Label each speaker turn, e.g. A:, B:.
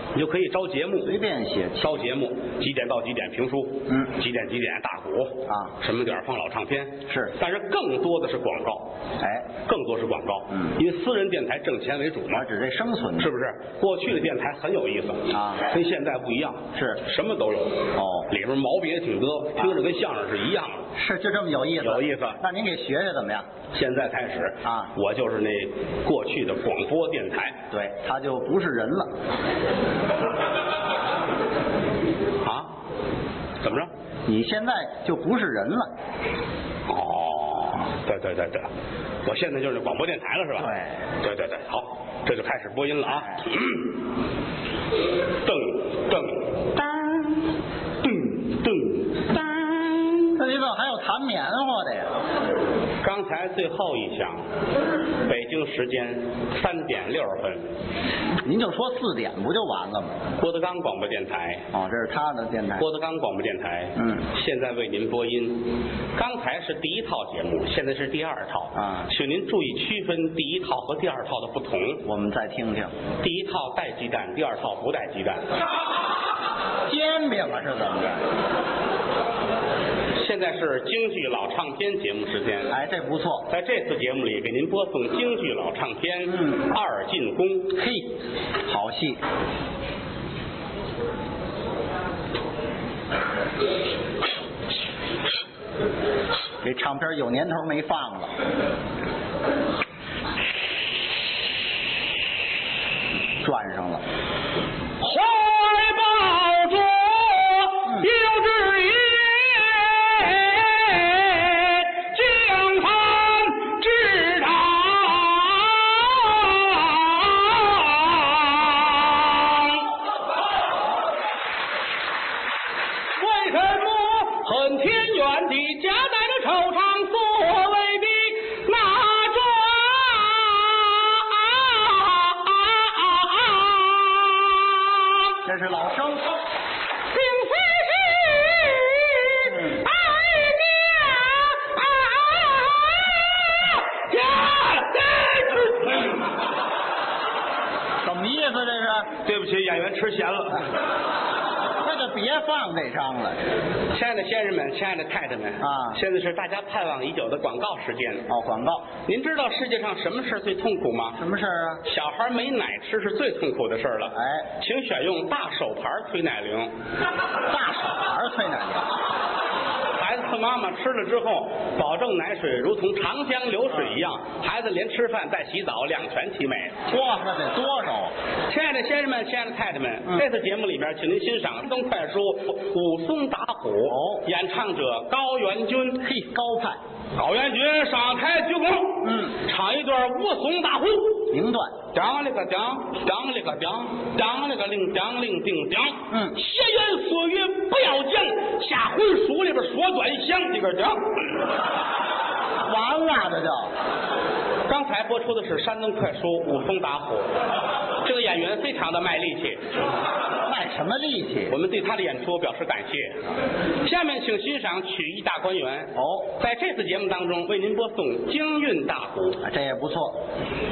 A: 你就可以招节目，
B: 随便写
A: 挑节目，几点到几点评书，
B: 嗯
A: 几点几点大鼓
B: 啊
A: 什么点儿放老唱片
B: 是
A: 但是更多的是广告，
B: 哎，
A: 更多是广告，
B: 嗯
A: 因为私人电台挣钱为主嘛
B: 我，指这生存
A: 是不是？过去的电台很有意思
B: 啊
A: 跟现在不一样，
B: 是
A: 什么都有哦里边毛病也挺多，听着跟相声是一样的。
B: 是就这么有意思，
A: 有意思
B: 那您给学学怎么样？
A: 现在开始
B: 啊
A: 我就是那过去的广播电台
B: 对，他就不是人了。
A: 啊，怎么着？
B: 你现在就不是人了，
A: 哦，对对对对，我现在就是广播电台了，是吧？对，对对对，好，这就开始播音了啊！ 噔噔当，噔噔当。
B: 那你怎么还有弹棉花的呀？
A: 刚才最后一响，北京时间三点六十分，
B: 您就说四点不就完了吗？
A: 郭德纲广播电台。
B: 哦，这是他的电台。
A: 郭德纲广播电台，
B: 嗯
A: 现在为您播音。刚才是第一套节目，现在是第二套
B: 啊
A: 请您注意区分第一套和第二套的不同。
B: 我们再听听，
A: 第一套带鸡蛋，第二套不带鸡蛋。
B: 煎饼啊是怎么着？
A: 现在是京剧老唱片节目时间，
B: 哎，这不错。
A: 在这次节目里给您播送京剧老唱片
B: 嗯
A: 《二进宫》。
B: 嘿，好戏。这唱片有年头没放了，转上了。
A: 怀抱着幼稚园，江山之长。为什么恨天远地夹带着惆怅所谓的那种？
B: 这是老生，
A: 并非是爱家
B: 怎么意思？这是？
A: 对不起，演员吃咸了。
B: 那就别放这张了。
A: 亲爱的先生们，亲爱的太太们
B: 啊
A: 现在是大家盼望已久的广告时间。
B: 哦，广告，
A: 您知道世界上什么事儿最痛苦吗？
B: 什么事儿啊？
A: 小孩没奶吃是最痛苦的事儿了。
B: 哎，
A: 请选用大手牌推奶铃。
B: 大手孩儿推奶铃，
A: 孩子和妈妈吃了之后，保证奶水如同长江流水一样，
B: 嗯
A: 孩子连吃饭带洗澡两全其美。
B: 哇，那得多少啊？
A: 亲爱的先生们，亲爱的太太们，
B: 嗯
A: 这次节目里边，请您欣赏山东快书《武松打虎》，演唱者高元军。
B: 哦嘿，高派
A: 高元军上台鞠躬，
B: 嗯，
A: 唱一段《武松打虎》。
B: 名段，
A: 当了个当，当了个当，当了个令，当令定当。
B: 嗯
A: 闲言碎语不要讲，下回书里边说端详这个讲。
B: 完了这就。
A: 刚才播出的是山东快书《武松打虎》，这个演员非常的卖力气，
B: 卖什么力气
A: 我？们对他的演出表示感谢。下面请欣赏曲艺大观园，
B: 哦，
A: 在这次节目当中为您播送京韵大鼓。
B: 啊这也不错。